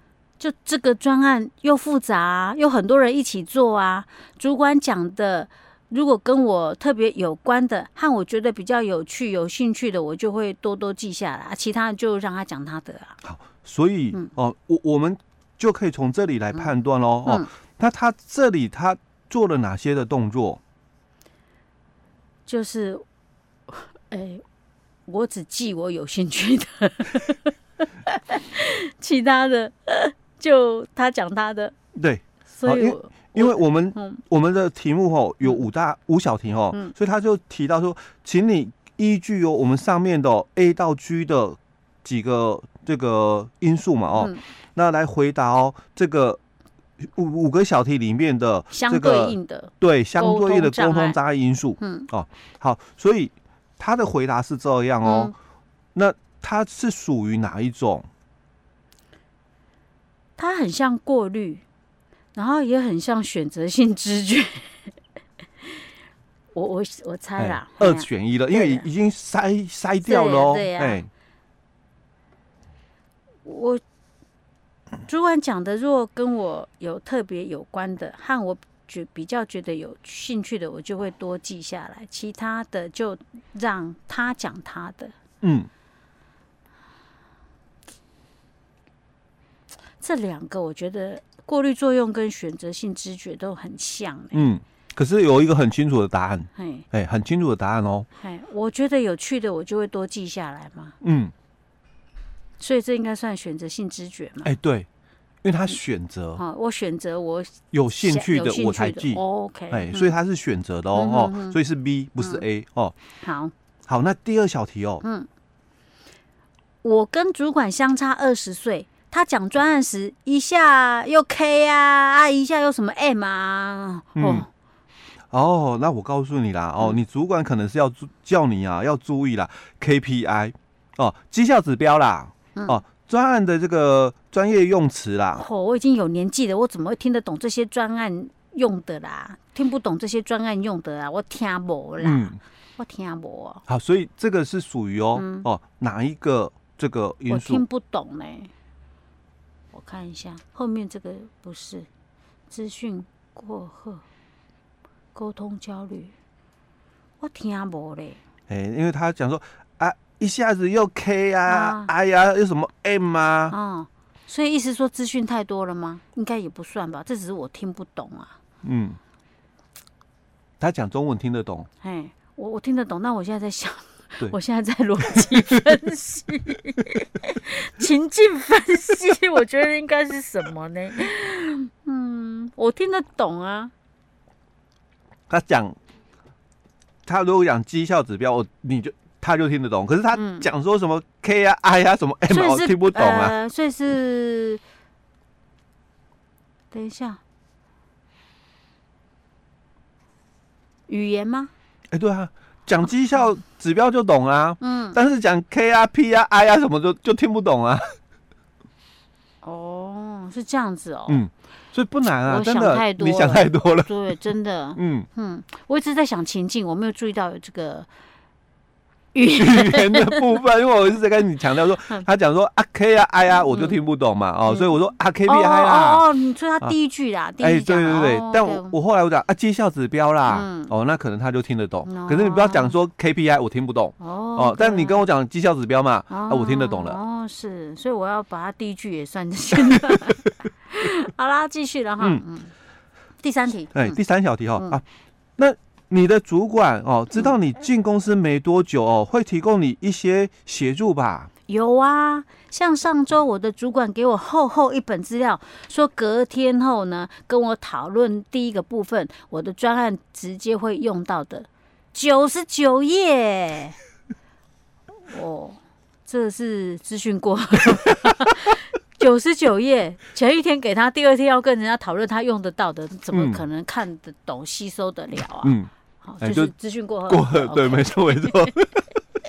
就这个专案又复杂啊，又很多人一起做啊。主管讲的，如果跟我特别有关的，和我觉得比较有趣、有兴趣的，我就会多多记下来。其他就让他讲他的啊。好，所以、嗯、哦，我我们就可以从这里来判断喽。那他这里他做了哪些的动作？就是，哎，我只记我有兴趣的，其他的。就他讲他的，对，所以因为我们、嗯、我们的题目哦有五大五小题哦，嗯、所以他就提到说，请你依据哦我们上面的 A 到 G 的几个这个因素嘛哦，嗯、那来回答哦这个五五个小题里面的这个相对应的对相对应的沟通障碍因素，嗯哦好，所以他的回答是这样哦，嗯、那他是属于哪一种？他很像过滤，然后也很像选择性知觉。我我我猜啦，二选一了，因为已经筛筛掉了。对呀，哎，我主管讲的，如果跟我有特别有关的，和我觉比较觉得有兴趣的，我就会多记下来。其他的就让他讲他的。嗯。这两个我觉得过滤作用跟选择性知觉都很像。嗯，可是有一个很清楚的答案，哎嘿，很清楚的答案哦。哎，我觉得有趣的我就会多记下来嘛。嗯，所以这应该算选择性知觉嘛？哎，对，因为他选择，好，我选择我有兴趣的我才记。OK，哎，所以他是选择的哦，哦，所以是 B 不是 A 哦。好，好，那第二小题哦，嗯，我跟主管相差二十岁。他讲专案时，一下又 K 啊，啊，一下又什么 M 啊？哦，嗯、哦，那我告诉你啦，哦，你主管可能是要叫你啊，要注意啦，KPI 哦，绩效指标啦，嗯、哦，专案的这个专业用词啦。哦，我已经有年纪了，我怎么会听得懂这些专案用的啦？听不懂这些专案用的啊？我听不啦，嗯、我听不。好，所以这个是属于哦、嗯、哦哪一个这个因素？我听不懂呢。我看一下后面这个不是资讯过后沟通焦虑，我听不嘞。哎，因为他讲说啊，一下子又 K 啊，啊哎呀，又什么 M 啊，嗯，所以意思说资讯太多了吗？应该也不算吧，这只是我听不懂啊。嗯，他讲中文听得懂。哎，我我听得懂，那我现在在想。我现在在逻辑分析、情境分析，我觉得应该是什么呢？嗯，我听得懂啊。他讲，他如果讲绩效指标，我你就他就听得懂。可是他讲说什么 K 啊、I 啊、什么 M，我听不懂啊。呃、所以是，等一下，语言吗？哎、欸，对啊。讲绩效指标就懂啊，嗯，但是讲 K 啊、P 啊、I 啊什么就就听不懂啊。哦，是这样子哦。嗯，所以不难啊，我想太多，你想太多了。对，真的。嗯嗯，我一直在想情境，我没有注意到有这个。语言。的部分，因为我一直在跟你强调说，他讲说啊 K 啊 I 啊，我就听不懂嘛，哦，所以我说啊 K P I 啦，哦，你说他第一句啦，哎，对对对，但我我后来我讲啊绩效指标啦，哦，那可能他就听得懂，可是你不要讲说 K P I，我听不懂，哦，但你跟我讲绩效指标嘛，啊，我听得懂了，哦，是，所以我要把他第一句也算进去，好啦，继续了哈，嗯，第三题，哎，第三小题哈啊，那。你的主管哦，知道你进公司没多久哦，会提供你一些协助吧？有啊，像上周我的主管给我厚厚一本资料，说隔天后呢，跟我讨论第一个部分，我的专案直接会用到的九十九页。哦，这是资讯过。九十九页，前一天给他，第二天要跟人家讨论他用得到的，怎么可能看得懂、嗯、吸收得了啊？嗯，好，就是资讯过后，过后对，没错，没错。